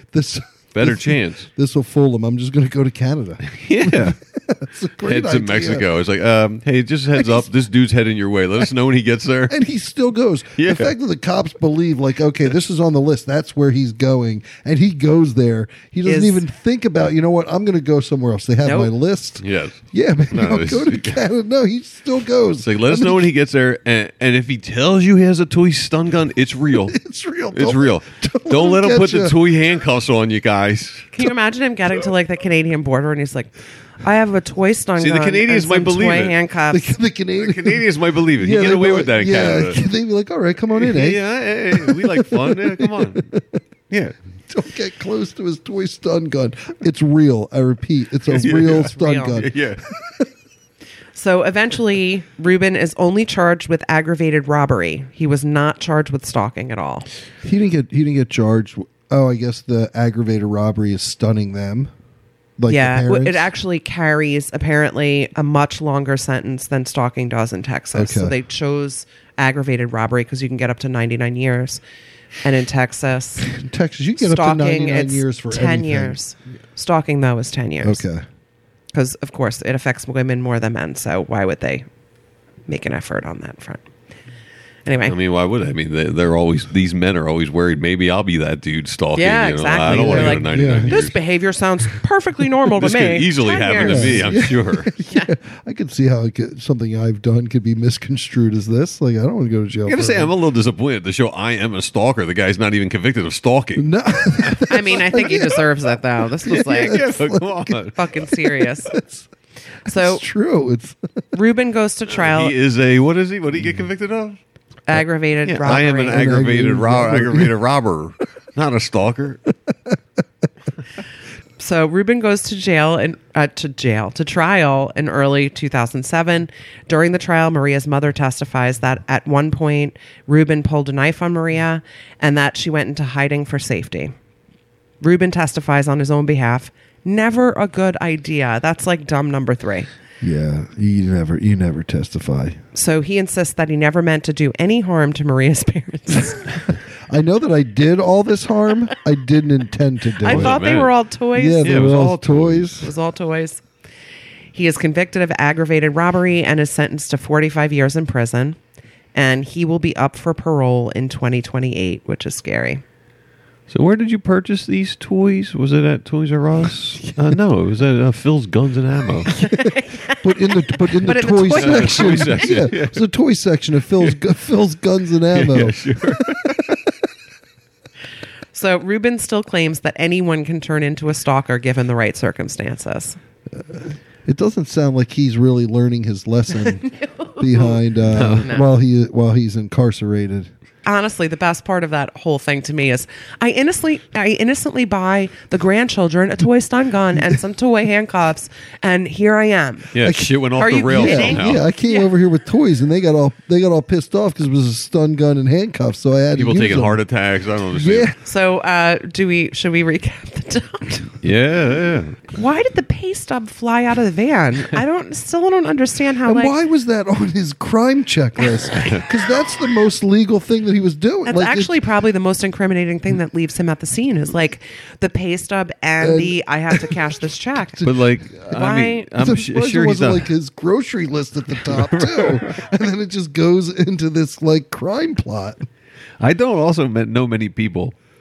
this. Better this- chance. This will fool him. I'm just going to go to Canada. Yeah, That's a great head to idea. Mexico. It's like, um, hey, just heads up, this dude's heading your way. Let us know when he gets there. and he still goes. Yeah. The fact that the cops believe, like, okay, this is on the list. That's where he's going, and he goes there. He doesn't Is- even think about, you know what? I'm going to go somewhere else. They have Nope. my list. Yes. Yeah, maybe No, I'll it's- go to Canada. No, he still goes. It's like, let us know when he gets there, and, and if he tells you he has a toy stun gun, it's real. It's real. It's Don't- real. Don't, let him get put ya. the toy handcuffs on you guys. Can you imagine him getting to like the Canadian border and he's like, "I have a toy stun See, the gun Canadians and might some believe toy it. The, handcuffs." the Canadian. The Canadians might believe it. Yeah, you they'd get be away like- with that in yeah, Canada. They'd be like, all right, come on in, eh? Yeah, hey, hey, we like fun. Yeah, come on. Yeah. Don't get close to his toy stun gun. It's real. I repeat, it's a real stun real. gun. Yeah. So eventually, Ruben is only charged with aggravated robbery. He was not charged with stalking at all. He didn't get. He didn't get charged. Oh, I guess the aggravated robbery is stunning them. Like the yeah, w- it parents? actually carries apparently a much longer sentence than stalking does in Texas. So Okay. they chose aggravated robbery because you can get up to 99 years, and in Texas, Texas, you get up to stalking 99 it's years for 10 anything. years. Stalking though is 10 years. Okay. because of course it affects women more than men. So why would they make an effort on that front? Anyway, I mean, why would I? I mean, they, they're always these men are always worried. Maybe I'll be that dude stalking. Yeah, you know? I exactly. don't want to They're go to like, ninety nine yeah. years. this behavior sounds perfectly normal to This me. could easily 10 happen to years. me. I'm sure. I could see how it could, something I've done could be misconstrued as this. Like, I don't want to go to jail. I gotta for say, it. I'm a little disappointed to show I am a stalker. The guy's not even convicted of stalking. no, I mean, I think he deserves that though. This was like Yeah, come on. fucking serious. So it's true. It's Ruben goes to trial, He is a what is he? What did he get convicted of? aggravated Yeah, robbery. I am an aggravated aggravated robber. robber. Aggravated robber, not a stalker. So Ruben goes to jail and uh, to jail to trial in early 2007. During the trial, Maria's mother testifies that at one point Ruben pulled a knife on Maria and that she went into hiding for safety. Ruben testifies on his own behalf. Never a good idea. That's like dumb number three. yeah. You never, you never testify. So he insists that he never meant to do any harm to Maria's parents. I know that I did all this harm. I didn't intend to do I it. thought they minute. were all toys. yeah, it they was were all all toys. It was all toys. He is convicted of aggravated robbery and is sentenced to 45 years in prison. And he will be up for parole in 2028, which is scary. So where did you purchase these toys? Was it at Toys R Us? uh, no, it was at uh, Phil's Guns and Ammo. But in the but in the, But in the toy, toy section, section. Toy section, yeah, it's the toy section of Phil's gu- Phil's guns and ammo. yeah, sure. So Rubin still claims that anyone can turn into a stalker given the right circumstances. It doesn't sound like he's really learning his lesson behind uh, while he while he's incarcerated. Honestly, the best part of that whole thing to me is I innocently I innocently buy the grandchildren a toy stun gun and some toy handcuffs, and here I am. Yeah, shit went off Are the you rail kidding? somehow. Yeah, I came over here with toys, and they got all they got all pissed off because it was a stun gun and handcuffs. So I had People to use taking them. heart attacks. I don't Yeah, understand. So uh, do we should we recap the doc? Yeah, yeah. Why did the pay stub fly out of the van? I don't still don't understand how and like why was that on his crime checklist? Because that's the most legal thing that he was doing. that's Like, it- actually probably the most incriminating thing that leaves him at the scene is like the pay stub and, the I have to cash this check. But like, I Why- mean, I'm I'm sh- surprised sure it he's wasn't not. like his grocery list at the top too, and then it just goes into this like crime plot. I don't also met- know many people